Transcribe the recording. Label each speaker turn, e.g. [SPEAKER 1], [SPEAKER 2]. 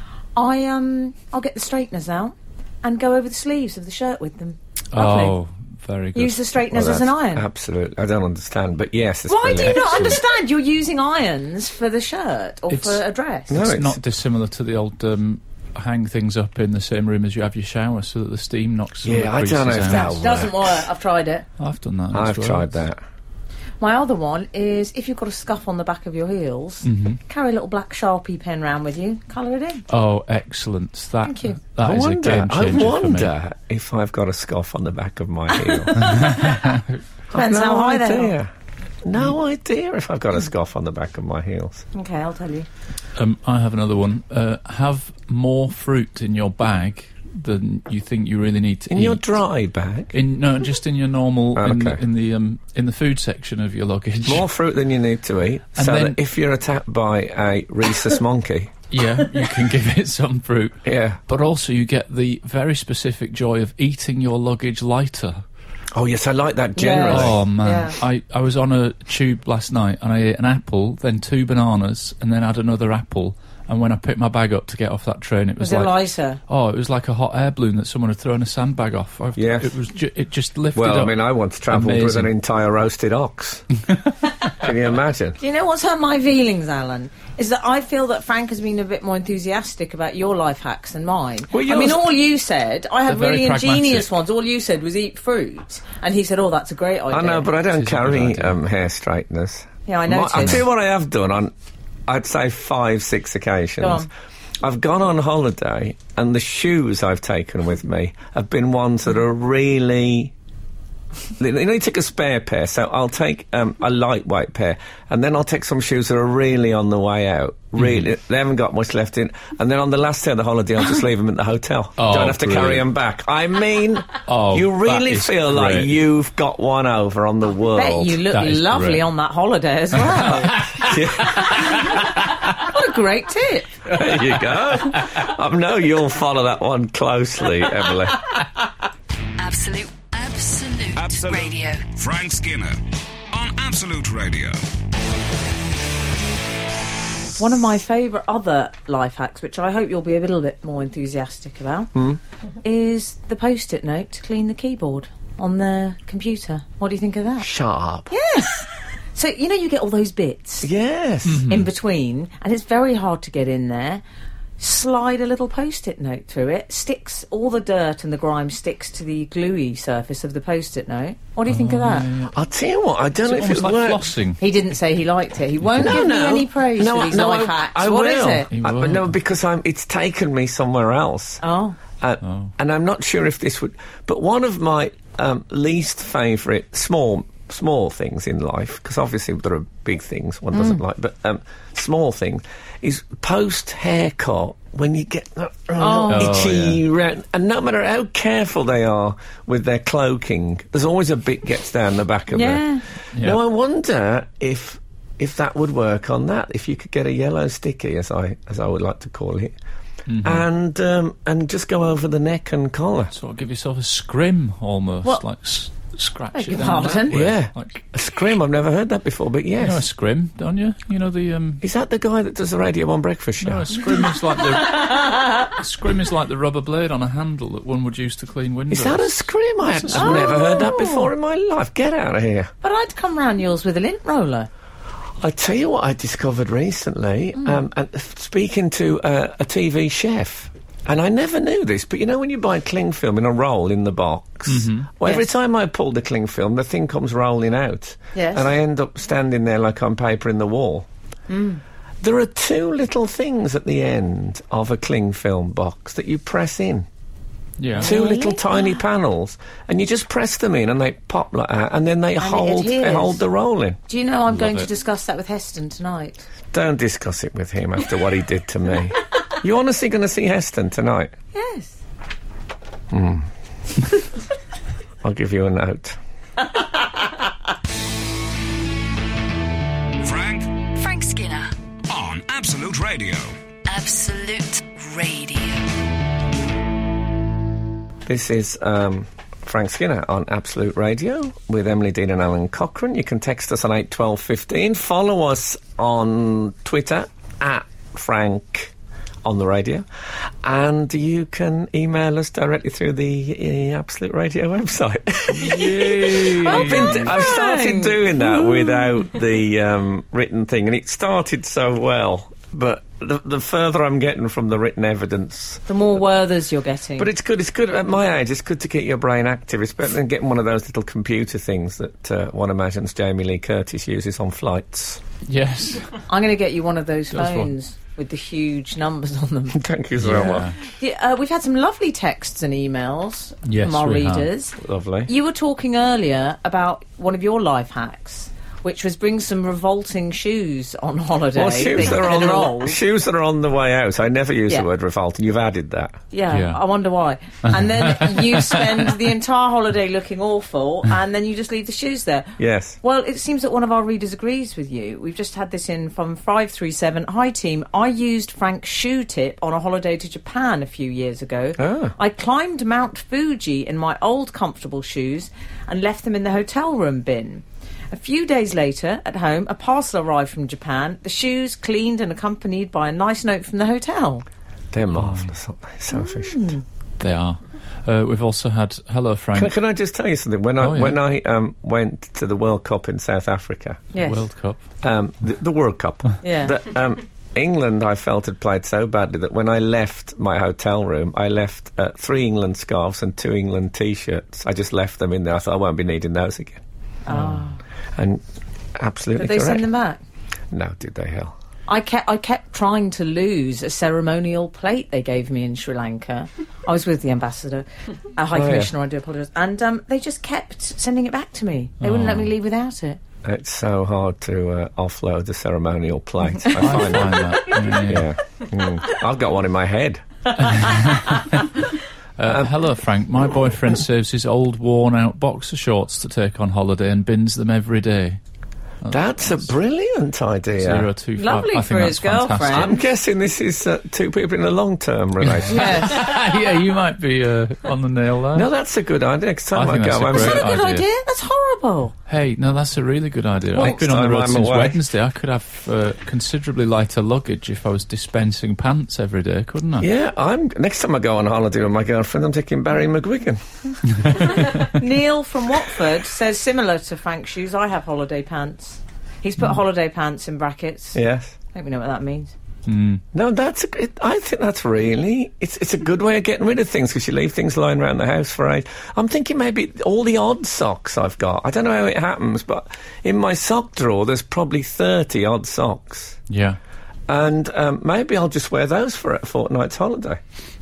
[SPEAKER 1] I um, I'll get the straighteners out and go over the sleeves of the shirt with them. Lovely.
[SPEAKER 2] Oh, very good.
[SPEAKER 1] Use the straighteners as an
[SPEAKER 3] that's
[SPEAKER 1] iron.
[SPEAKER 3] Absolutely. I don't understand, but yes. It's
[SPEAKER 1] Why do you
[SPEAKER 3] brilliant.
[SPEAKER 1] not understand? You're using irons for the shirt or
[SPEAKER 2] It's-
[SPEAKER 1] for a dress.
[SPEAKER 3] No,
[SPEAKER 2] it's,
[SPEAKER 3] it's-
[SPEAKER 2] not dissimilar to the old um, hang things up in the same room as you have your shower, so that the steam knocks. some of
[SPEAKER 3] Yeah,
[SPEAKER 2] the
[SPEAKER 3] I don't know
[SPEAKER 2] creases
[SPEAKER 3] if
[SPEAKER 2] out.
[SPEAKER 3] that
[SPEAKER 1] Doesn't work. I've tried it.
[SPEAKER 2] I've done that.
[SPEAKER 3] I've
[SPEAKER 2] as well.
[SPEAKER 3] tried that.
[SPEAKER 1] My other one is if you've got a scuff on the back of your heels,
[SPEAKER 3] Mm-hmm.
[SPEAKER 1] carry a little black sharpie pen round with you, colour it in.
[SPEAKER 2] Oh, excellent! That
[SPEAKER 1] Thank you.
[SPEAKER 2] that
[SPEAKER 3] I
[SPEAKER 2] is a
[SPEAKER 3] wonder.
[SPEAKER 2] game
[SPEAKER 3] I
[SPEAKER 2] changer for me.
[SPEAKER 3] wonder if I've got a scoff on the back of my heel.
[SPEAKER 1] Depends
[SPEAKER 3] no
[SPEAKER 1] how high they are.
[SPEAKER 3] idea. No idea if I've got a scoff on the back of my heels.
[SPEAKER 1] Okay, I'll tell you.
[SPEAKER 2] Um, I have another one. Uh, have more fruit in your bag than you think you really need to
[SPEAKER 3] In
[SPEAKER 2] eat.
[SPEAKER 3] your dry bag,
[SPEAKER 2] In no, just in your normal
[SPEAKER 3] Oh,
[SPEAKER 2] in,
[SPEAKER 3] okay.
[SPEAKER 2] in the um, in the food section of your luggage.
[SPEAKER 3] more fruit than you need to eat.
[SPEAKER 2] And
[SPEAKER 3] so
[SPEAKER 2] then-
[SPEAKER 3] that if you're attacked by a rhesus monkey,
[SPEAKER 2] Yeah, you can give it some fruit,
[SPEAKER 3] yeah.
[SPEAKER 2] but also you get the very specific joy of eating your luggage lighter.
[SPEAKER 3] Oh yes, I like that generally.
[SPEAKER 1] Yes.
[SPEAKER 2] Oh man,
[SPEAKER 1] Yeah.
[SPEAKER 2] I I was on a tube last night and I ate an apple, then two bananas, and then had another apple. And when I picked my bag up to get off that train, it was,
[SPEAKER 1] Was it
[SPEAKER 2] like.
[SPEAKER 1] lighter?
[SPEAKER 2] Oh, it was like a hot air balloon that someone had thrown a sandbag off. I've,
[SPEAKER 3] Yes.
[SPEAKER 2] it was. Ju- it just lifted
[SPEAKER 3] Well, I
[SPEAKER 2] up.
[SPEAKER 3] mean, I once travelled with
[SPEAKER 2] Amazing.
[SPEAKER 3] an entire roasted ox. Can you imagine?
[SPEAKER 1] Do you know what's hurt my feelings, Alan? Is that I feel that Frank has been a bit more enthusiastic about your life hacks than mine.
[SPEAKER 3] Well,
[SPEAKER 1] I
[SPEAKER 3] yours-
[SPEAKER 1] mean, all you said, I had
[SPEAKER 2] They're very
[SPEAKER 1] really ingenious ones.
[SPEAKER 2] pragmatic.
[SPEAKER 1] All you said was eat fruit. And he said, oh, that's a great idea.
[SPEAKER 3] I know, but I don't
[SPEAKER 2] This is a good
[SPEAKER 3] carry
[SPEAKER 2] idea.
[SPEAKER 3] um, hair straighteners.
[SPEAKER 1] Yeah, I
[SPEAKER 3] My- I'll
[SPEAKER 1] noticed.
[SPEAKER 3] tell you what I have done on, I'd say five, six occasions.
[SPEAKER 1] Go on.
[SPEAKER 3] I've gone on holiday, and the shoes I've taken with me have been ones that are really You know, you take a spare pair, so I'll take um, a lightweight pair, and then I'll take some shoes that are really on the way out.
[SPEAKER 2] Mm-hmm.
[SPEAKER 3] Really, they haven't got much left in, and then on the last day of the holiday, I'll just leave them at the hotel.
[SPEAKER 2] Oh,
[SPEAKER 3] Don't have to carry
[SPEAKER 2] brilliant.
[SPEAKER 3] them back. I mean,
[SPEAKER 2] Oh,
[SPEAKER 3] you
[SPEAKER 2] that
[SPEAKER 3] really
[SPEAKER 2] is
[SPEAKER 3] feel like
[SPEAKER 2] great.
[SPEAKER 3] you've got one over on the world.
[SPEAKER 1] Bet you look
[SPEAKER 2] That is
[SPEAKER 1] lovely
[SPEAKER 2] great.
[SPEAKER 1] on that holiday as well. what a great tip.
[SPEAKER 3] there you go. I know you'll follow that one closely, Emily.
[SPEAKER 4] Absolute, absolute,
[SPEAKER 5] Absolute.
[SPEAKER 4] radio.
[SPEAKER 5] Frank Skinner on Absolute Radio.
[SPEAKER 1] One of my favourite other life hacks, which I hope you'll be a little bit more enthusiastic about,
[SPEAKER 3] Hmm?
[SPEAKER 1] is the post it note to clean the keyboard on the computer. What do you think of that?
[SPEAKER 3] Sharp.
[SPEAKER 1] Yes! so, you know, you get all those bits
[SPEAKER 3] Yes.
[SPEAKER 1] in between, and it's very hard to get in there. Slide a little post it note through it, sticks all the dirt and the grime sticks to the gluey surface of the post it note. What do you think of that?
[SPEAKER 3] I'll tell you what. I don't know if
[SPEAKER 2] Almost
[SPEAKER 3] it
[SPEAKER 2] like
[SPEAKER 3] works.
[SPEAKER 2] flossing.
[SPEAKER 1] He didn't say he liked it. He won't give me any praise for these life
[SPEAKER 3] I,
[SPEAKER 1] hacks.
[SPEAKER 3] I
[SPEAKER 1] What
[SPEAKER 3] will.
[SPEAKER 1] is it?
[SPEAKER 2] You
[SPEAKER 3] I-
[SPEAKER 2] will.
[SPEAKER 3] no, because I'm, it's taken me somewhere else.
[SPEAKER 1] Oh.
[SPEAKER 3] Uh, And I'm not sure if this would. But one of my um, least favourite small small things in life, because obviously there are big things one
[SPEAKER 1] Mm.
[SPEAKER 3] doesn't like, but um, small things is post haircut when you get that
[SPEAKER 1] Oh.
[SPEAKER 3] little itchy
[SPEAKER 2] yeah.
[SPEAKER 3] round, and no matter how careful they are with their cloaking, there's always a bit gets down the back of
[SPEAKER 1] Yeah.
[SPEAKER 3] it.
[SPEAKER 2] Yeah.
[SPEAKER 3] Now I wonder if if that would work on that. If you could get a yellow sticky, as I as I would like to call it,
[SPEAKER 2] Mm-hmm.
[SPEAKER 3] and um, and just go over the neck and collar.
[SPEAKER 2] Sort of give yourself a scrim almost,
[SPEAKER 1] What?
[SPEAKER 2] like s- scratch
[SPEAKER 1] Beg
[SPEAKER 2] it
[SPEAKER 1] your
[SPEAKER 2] down that
[SPEAKER 1] pardon?
[SPEAKER 2] way.
[SPEAKER 3] Yeah.
[SPEAKER 2] Like,
[SPEAKER 3] A scream. I've never heard that before, but
[SPEAKER 2] you know a
[SPEAKER 3] yes.
[SPEAKER 2] scrim, don't you? You know the um.
[SPEAKER 3] Is that the guy that does the radio on breakfast show?
[SPEAKER 2] No, a scrim is like the a scrim is like the rubber blade on a handle that one would use to clean windows.
[SPEAKER 3] Is that a scream? I have never heard that before in my life. Get out of here.
[SPEAKER 1] But I'd come round yours with a lint roller.
[SPEAKER 3] I tell you what I discovered recently, um, and f- speaking to uh, a TV chef, and I never knew this, but you know when you buy cling film in a roll in the box, well, every
[SPEAKER 1] Yes.
[SPEAKER 3] time I pull the cling film, the thing comes rolling out,
[SPEAKER 1] Yes.
[SPEAKER 3] and I end up standing there like I'm papering the wall. There are two little things at the end of a cling film box that you press in
[SPEAKER 2] yeah?
[SPEAKER 3] two little tiny panels, and you just press them in, and they pop like that, and then they hold they
[SPEAKER 1] adheres.
[SPEAKER 3] hold the roll in.
[SPEAKER 1] Do you know I'm going to
[SPEAKER 2] it.
[SPEAKER 1] discuss that with Heston tonight?
[SPEAKER 3] Don't discuss it with him after what he did to me. You honestly going to see Heston tonight?
[SPEAKER 1] Yes.
[SPEAKER 3] I'll give you a note.
[SPEAKER 5] Frank
[SPEAKER 4] Frank Skinner.
[SPEAKER 5] on Absolute Radio.
[SPEAKER 4] Absolute radio.
[SPEAKER 3] This is um, Frank Skinner on Absolute Radio with Emily Dean and Alan Cochrane. You can text us on eight twelve fifteen. Follow us on Twitter at Frank on the radio, and you can email us directly through the uh, Absolute Radio website. I've, been do- I've started doing that without the um, written thing, and it started so well. But the, the further I'm getting from the written evidence,
[SPEAKER 1] The more Werthers you're getting.
[SPEAKER 3] but it's good. It's good at my age. It's good to keep your brain active, It's better than getting one of those little computer things that uh, one imagines Jamie Lee Curtis uses on flights.
[SPEAKER 2] Yes.
[SPEAKER 1] I'm going to get you one of those
[SPEAKER 2] That's one.
[SPEAKER 1] phones with the huge numbers on them.
[SPEAKER 3] Thank you so
[SPEAKER 2] Yeah.
[SPEAKER 1] Yeah, uh, we've had some lovely texts and emails
[SPEAKER 2] Yes,
[SPEAKER 1] from our
[SPEAKER 2] we have.
[SPEAKER 1] readers.
[SPEAKER 3] much. Lovely.
[SPEAKER 1] You were talking earlier about one of your life hacks, which was bring some revolting shoes on holiday.
[SPEAKER 3] Well, shoes
[SPEAKER 1] that-
[SPEAKER 3] that, are on
[SPEAKER 1] that are
[SPEAKER 3] the,
[SPEAKER 1] old.
[SPEAKER 3] shoes that are on the way out. I never use
[SPEAKER 1] Yeah.
[SPEAKER 3] the word revolting. You've added that.
[SPEAKER 1] Yeah,
[SPEAKER 2] Yeah.
[SPEAKER 1] I wonder why. And then you spend the entire holiday looking awful, and then you just leave the shoes there.
[SPEAKER 3] Yes.
[SPEAKER 1] Well, it seems that one of our readers agrees with you. We've just had this in from 537. Hi, team. I used Frank's shoe tip on a holiday to Japan a few years ago.
[SPEAKER 3] Ah.
[SPEAKER 1] I climbed Mount Fuji in my old comfortable shoes and left them in the hotel room bin. A few days later, at home, a parcel arrived from Japan, the shoes cleaned and accompanied by a nice note from the hotel.
[SPEAKER 3] They're marvellous, aren't they?
[SPEAKER 1] Mm.
[SPEAKER 3] So efficient.
[SPEAKER 2] They are. Uh, we've also had hello Frank
[SPEAKER 3] Can,
[SPEAKER 1] Mm.
[SPEAKER 3] can I just tell you something? When I
[SPEAKER 2] Oh, yeah.
[SPEAKER 3] when I um, went to the World Cup in South Africa,
[SPEAKER 1] Yes.
[SPEAKER 2] World Cup.
[SPEAKER 3] um, the, the World Cup.
[SPEAKER 1] Yeah.
[SPEAKER 3] That, um, England, I felt, had played so badly that when I left my hotel room, I left uh, three England scarves and two England T-shirts. I just left them in there. I thought I won't be needing those again. Um,
[SPEAKER 1] Ah.
[SPEAKER 3] And absolutely
[SPEAKER 1] Did they
[SPEAKER 3] correct.
[SPEAKER 1] send them back?
[SPEAKER 3] no, did they hell?
[SPEAKER 1] I kept I kept trying to lose a ceremonial plate they gave me in Sri Lanka. I was with the ambassador, a high
[SPEAKER 3] Oh, yeah.
[SPEAKER 1] commissioner. I do apologise, and um, they just kept sending it back to me. They wouldn't let
[SPEAKER 3] Oh.
[SPEAKER 1] me leave without it.
[SPEAKER 3] It's so hard to uh, offload the ceremonial plate. I find that.
[SPEAKER 2] that. yeah, yeah.
[SPEAKER 3] Yeah. Mm. I've got one in my head.
[SPEAKER 2] Uh, hello, Frank. My boyfriend saves his old, worn-out boxer shorts to take on holiday and bins them every day.
[SPEAKER 1] Oh,
[SPEAKER 3] That's a brilliant idea.
[SPEAKER 2] Zero two five.
[SPEAKER 1] Lovely
[SPEAKER 2] I think
[SPEAKER 1] for
[SPEAKER 2] that's
[SPEAKER 1] his
[SPEAKER 2] fantastic.
[SPEAKER 3] I'm guessing this is uh, two people in a long term relationship.
[SPEAKER 1] Yes,
[SPEAKER 2] yeah, you might be uh, on the nail there.
[SPEAKER 3] no, that's a good idea. Next time
[SPEAKER 2] I
[SPEAKER 3] I,
[SPEAKER 2] think
[SPEAKER 3] go,
[SPEAKER 2] that's a
[SPEAKER 3] I'm
[SPEAKER 2] great
[SPEAKER 1] good
[SPEAKER 2] Idea.
[SPEAKER 1] idea. That's horrible.
[SPEAKER 2] Hey, no, that's a really good idea. I've
[SPEAKER 3] Next
[SPEAKER 2] been on the
[SPEAKER 3] time
[SPEAKER 2] road
[SPEAKER 3] I'm
[SPEAKER 2] since
[SPEAKER 3] away.
[SPEAKER 2] Wednesday. I could have uh, considerably lighter luggage if I was dispensing pants every day, couldn't I?
[SPEAKER 3] yeah, I'm. Next time I go on holiday with my girlfriend, I'm taking Barry McGuigan.
[SPEAKER 1] Neil from Watford says similar to Frank's shoes. I have holiday pants. He's
[SPEAKER 3] Hmm.
[SPEAKER 1] put holiday pants in brackets.
[SPEAKER 3] Yes.
[SPEAKER 1] Let me know what that means.
[SPEAKER 3] No, that's. A, g- it, I think that's really. It's it's a good way of getting rid of things because you leave things lying around the house for ages. I'm thinking maybe all the odd socks I've got. I don't know how it happens, but in my sock drawer there's probably thirty odd socks,
[SPEAKER 2] Yeah.
[SPEAKER 3] and um, maybe I'll just wear those for a fortnight's holiday